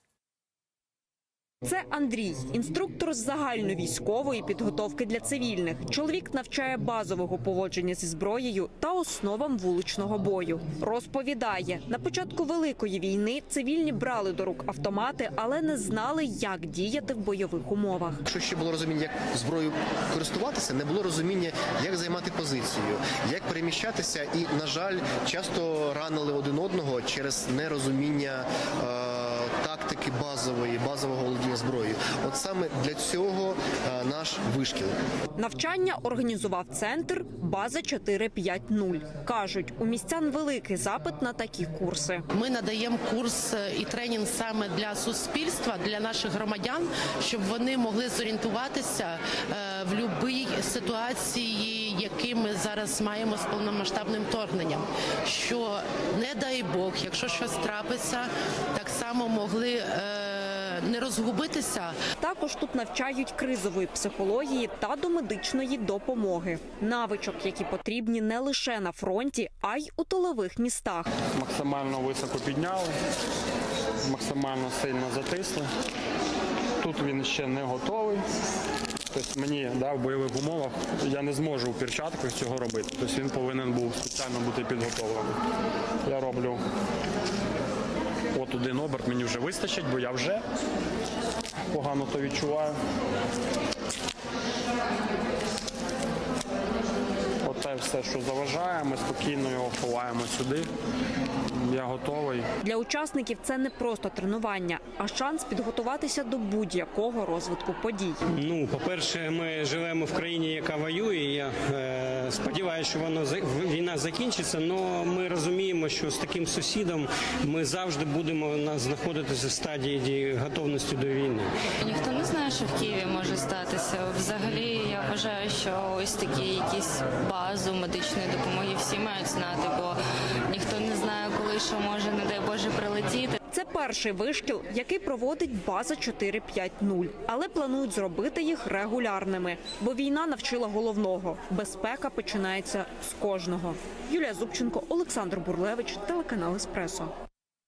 Це Андрій, інструктор з загальновійськової підготовки для цивільних. Чоловік навчає базового поводження зі зброєю та основам вуличного бою. Розповідає, на початку великої війни цивільні брали до рук автомати, але не знали, як діяти в бойових умовах. Якщо ще було розуміння, як зброєю користуватися, не було розуміння, як займати позицію, як переміщатися, і на жаль, часто ранили один одного через нерозуміння е, базової, базового володіння зброєю. От саме для цього е, наш вишкіл. Навчання організував центр База 450. кажуть, у містян великий запит на такі курси. Ми надаємо курс е, і тренінг саме для суспільства, для наших громадян, щоб вони могли зорієнтуватися е, в будь-якій ситуації, які ми зараз маємо з повномасштабним вторгненням. Що не дай Бог, якщо щось трапиться, так само могли е, не розгубитися, Також тут навчають кризової психології та до медичної допомоги. Навичок, які потрібні не лише на фронті, а й у тилових містах. максимально високо підняли, максимально сильно затисли. Тут він ще не готовий. Тобто мені да, в бойових умовах я не зможу у перчатках цього робити. Тобто він повинен був спеціально бути підготовлений. Я роблю от один оберт, мені вже вистачить, бо я вже погано то відчуваю. Оте все, що заважає, ми спокійно його ховаємо сюди. Я готовий. Для учасників це не просто тренування, а шанс підготуватися до будь-якого розвитку подій. Ну, по-перше, ми живемо в країні, яка воює. Я е, сподіваюся, що воно війна закінчиться. але ми розуміємо, що з таким сусідом ми завжди будемо знаходитися в стадії готовності до війни. Ніхто не знає, що в Києві може статися. Взагалі, я вважаю, що ось такі якісь базу медичної допомоги всі мають знати, бо ніхто не знає, коли що може, не дай Боже, прилетіти. Це перший вишкіл, який проводить база 450. але планують зробити їх регулярними, бо війна навчила головного безпека починається з кожного. Юлія Зубченко, Олександр Бурлевич, телеканал Еспресо.